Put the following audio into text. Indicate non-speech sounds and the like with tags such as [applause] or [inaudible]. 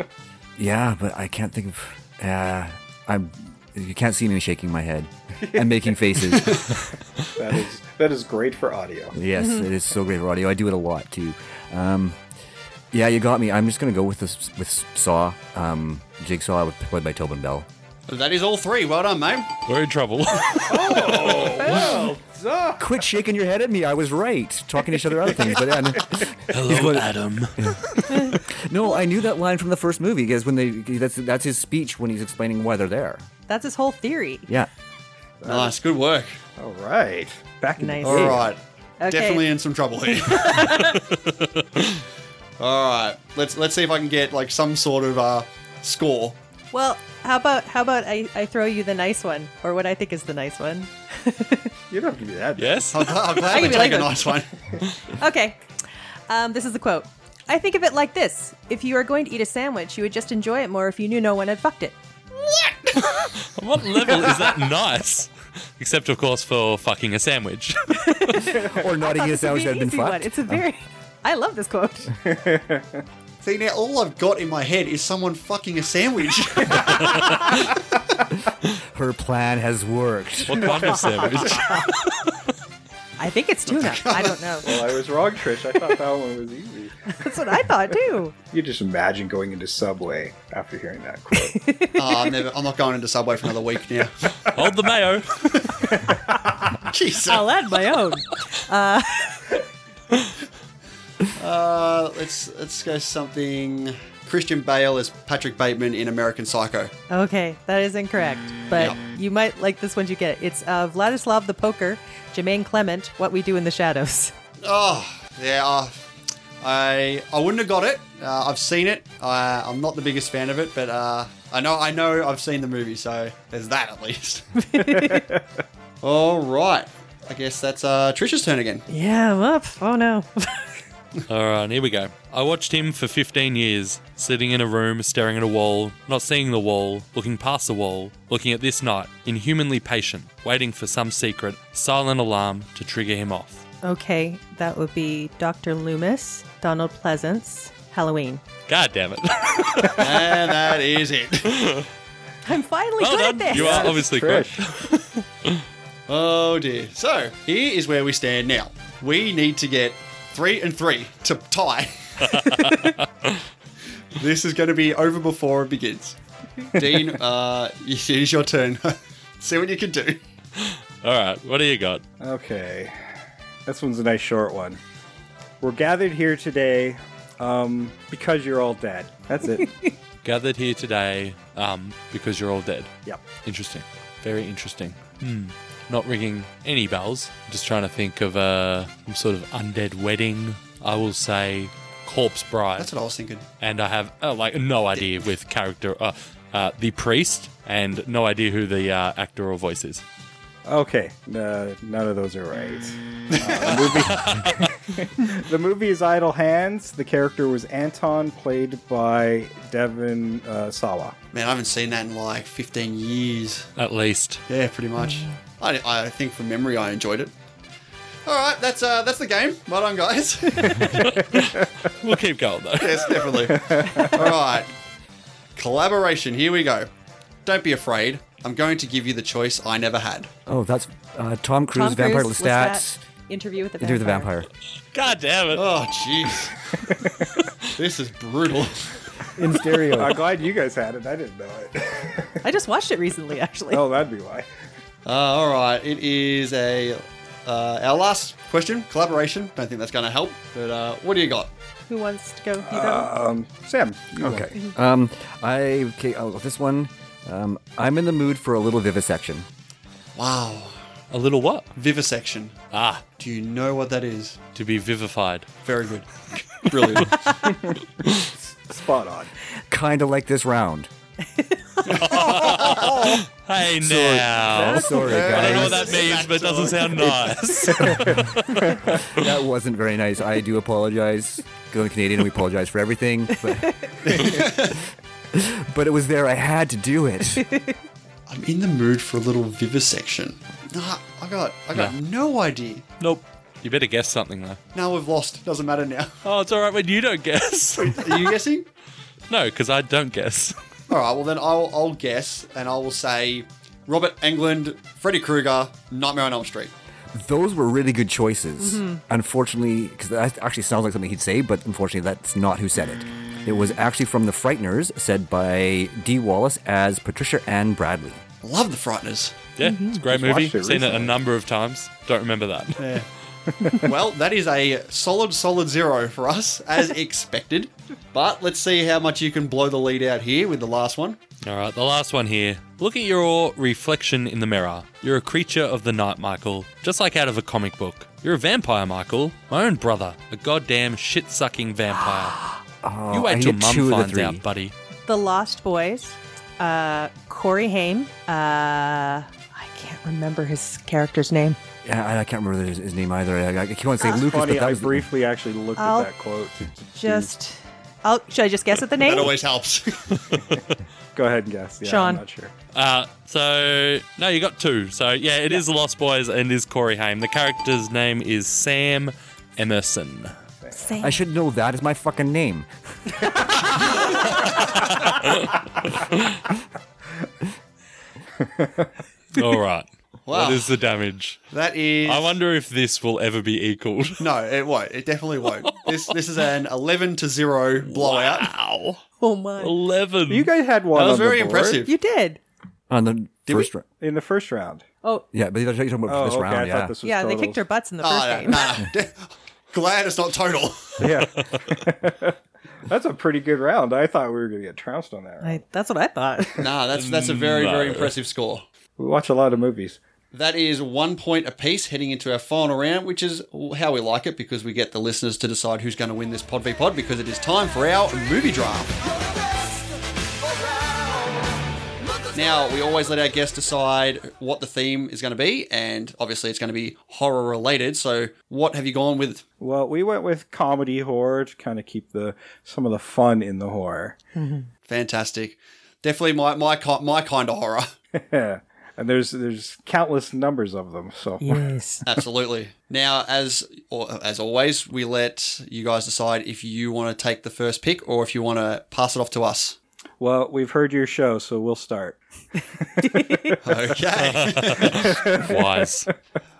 yeah, but I can't think of. Uh, I'm. You can't see me shaking my head and making faces. That is that is great for audio. yes, Mm-hmm. it is so great for audio. I do it a lot too. Um, yeah, you got me. I'm just gonna go with this with Saw. Um, Jigsaw was played by Tobin Bell. That is all three. Well done, mate. We're in trouble. Quit shaking your head at me. I was right. Talking to each other other things, but yeah, no- [laughs] Hello, Adam. no, I knew that line from the first movie because when they that's that's his speech when he's explaining why they're there. That's his whole theory. Yeah. Nice. Good work. All right. Back in Nice. the All Yeah. right. Okay. Definitely in some trouble here. [laughs] All right. Let's let's see if I can get like some sort of uh, score. Well, how about how about I, I throw you the nice one, or what I think is the nice one? You don't have to do that. Yes. I'll, I'll gladly can be take like a that. nice one. Okay. Um, this is the quote. I think of it like this: If you are going to eat a sandwich, you would just enjoy it more if you knew no one had fucked it. On [laughs] what level is that nice? Except, of course, for fucking a sandwich. [laughs] Or not eating a It's a sandwich that very had been easy one. fucked. Oh. It's a very. I love this quote. [laughs] See now, all I've got in my head is someone fucking a [laughs] sandwich. Her plan has worked. what kind of sandwich? I think it's [laughs] tuna. Oh I don't know. Well, [laughs] I was wrong, Trish. I thought that one was easy. That's what I thought too. [laughs] You just imagine going into Subway after hearing that quote. oh, I'm, never, I'm not going into Subway for another week now. Hold the mayo. [laughs] Jesus. I'll add my own. Uh, let's let's go something. Christian Bale as Patrick Bateman in American Psycho. Okay, that is incorrect, but Yeah. you might like this once you get it. It's uh, Vladislav the Poker, Jermaine Clement, What We Do in the Shadows. Oh, yeah. Uh, I I wouldn't have got it. Uh, I've seen it. Uh, I'm not the biggest fan of it, but uh, I know I know I've seen the movie, so there's that at [laughs] least. All right. I guess that's uh, Trisha's turn [laughs] again. Yeah, I'm up. Oh no. [laughs] All right, here we go. I watched him for 15 years, sitting in a room, staring at a wall, not seeing the wall, looking past the wall, looking at this night, inhumanly patient, waiting for some secret, silent alarm to trigger him off. okay, that would be Dr. Loomis, Donald Pleasance, Halloween. God damn it. and that is it. I'm finally well [laughs] good done. at this. You are obviously correct. Trish. Oh dear. So here is where we stand now. We need to get three and three to [laughs] tie. this is going to be over before it begins. [laughs] Dean, uh, it is your turn. [laughs] See what you can do. All right, what do you got? Okay. This one's a nice short one. We're gathered here today um, because you're all dead. That's it. Gathered here today um, because you're all dead. yep. Interesting. Very interesting. Hmm. Not ringing any bells. just trying to think of uh, some sort of undead wedding. I will say corpse bride. That's what I was thinking. and I have uh, like no idea with character uh, uh, the priest and no idea who the uh, actor or voice is. Okay. No, none of those are right. Uh, Mm. the, movie, [laughs] the movie is Idle Hands. The character was Anton, played by Devin uh, Sawa. Man, I haven't seen that in like 15 years. At least Yeah, pretty much. I, I think from memory, I enjoyed it. All right, that's uh, that's the game. Well done, guys. [laughs] we'll keep going [laughs] though. Yes, definitely. All right. Collaboration. Here we go. Don't be afraid. I'm going to give you the choice I never had. Oh, that's uh, Tom Cruise, Tom Vampire Cruise, Lestat, Lestat, Interview with the Vampire. Enter the Vampire. God damn it! Oh, jeez. this is brutal. In stereo. [laughs] I'm glad you guys had it. I didn't know it. [laughs] I just watched it recently, actually. oh, that'd be why. Uh, all right. It is a uh, our last question. Collaboration. Don't think that's going to help. But uh, what do you got? Who wants to go? You go. Sam. you go. Okay. Um, I okay. Oh, this one. Um, I'm in the mood for a little vivisection. Wow. A little what? Vivisection. Ah, Do you know what that is? to be vivified. Very good. [laughs] Brilliant. Spot on. Kind of like this round. Hey now. Oh, sorry, I don't know what guys. that means, but it doesn't sound nice. [laughs] That wasn't very nice. I do apologize. Going Canadian, we apologize for everything. But, [laughs] but it was there. I had to do it. I'm in the mood for a little vivisection. Nah, I got I got Nah. no idea. nope. You better guess something though. Now we've lost. Doesn't matter now. Oh, it's all right when you don't guess. [laughs] Are you guessing? no, because I don't guess. [laughs] All right, well then I'll, I'll guess, and I will say Robert Englund, Freddy Krueger, Nightmare on Elm Street. Those were really good choices. Unfortunately, because that actually sounds like something he'd say, but unfortunately, that's not who said it. It was actually from The Frighteners, said by Dee Wallace as Patricia Ann Bradley. Love the [laughs] Frighteners. Yeah, it's a great Just watched movie. it Seen it a recently. number of times. Don't remember that. well, that is a solid, solid zero for us, [laughs] as expected. But let's see how much you can blow the lead out here with the last one. All right, the last one here. Look at your reflection in the mirror. You're a creature of the night, Michael, just like out of a comic book. You're a vampire, Michael. My own brother, a goddamn shit-sucking [gasps] vampire. you Oh, I wait till get mum two of the finds three. out, buddy. The Lost Boys, uh, Corey Haim. Uh, I can't remember his character's name. Yeah, I, I can't remember his, his name either. I, I keep on saying Lucas, Funny, but that I was the- briefly actually looked I'll at that quote. to- to- to- Just, I'll, should I just guess at the That name? always helps. [laughs] go ahead and guess. Yeah, Sean. I'm not sure. Uh, so no, you got two. So yeah, it is The Lost Boys and it is Corey Haim. The character's name is Sam [laughs] Emerson. Sam. I should know that is my fucking name. All right. Wow. What is the damage? that is. I wonder if this will ever be equaled. [laughs] No, it won't. It definitely won't. this this is an eleven to zero blowout. Wow. oh my! Eleven. You guys had one. That was on the very board impressive. You did. On the first round. in the first round. Oh Yeah, but you're talking about Oh, this okay. round, I yeah. thought this was yeah, totals. they kicked our butts in the first Oh, game. no, no. [laughs] Glad it's not total. Yeah, [laughs] that's a pretty good round. I thought we were going to get trounced on that. Round. [laughs] I, that's what I thought. Nah, that's that's a very very No. impressive score. We watch a lot of movies. That is one point apiece heading into our final round, which is how we like it because we get the listeners to decide who's going to win this Pod v Pod because it is time for our movie draft. Now, we always let our guests decide what the theme is going to be, and obviously it's going to be horror related. So, what have you gone with? Well, we went with comedy horror to kind of keep the some of the fun in the horror. Fantastic. Definitely my, my, ki- my kind of horror. Yeah. And there's there's countless numbers of them. So yes. Absolutely. Now, as or, as always, we let you guys decide if you want to take the first pick or if you want to pass it off to us. [laughs] well, we've heard your show, so we'll start. [laughs] Okay. [laughs] wise.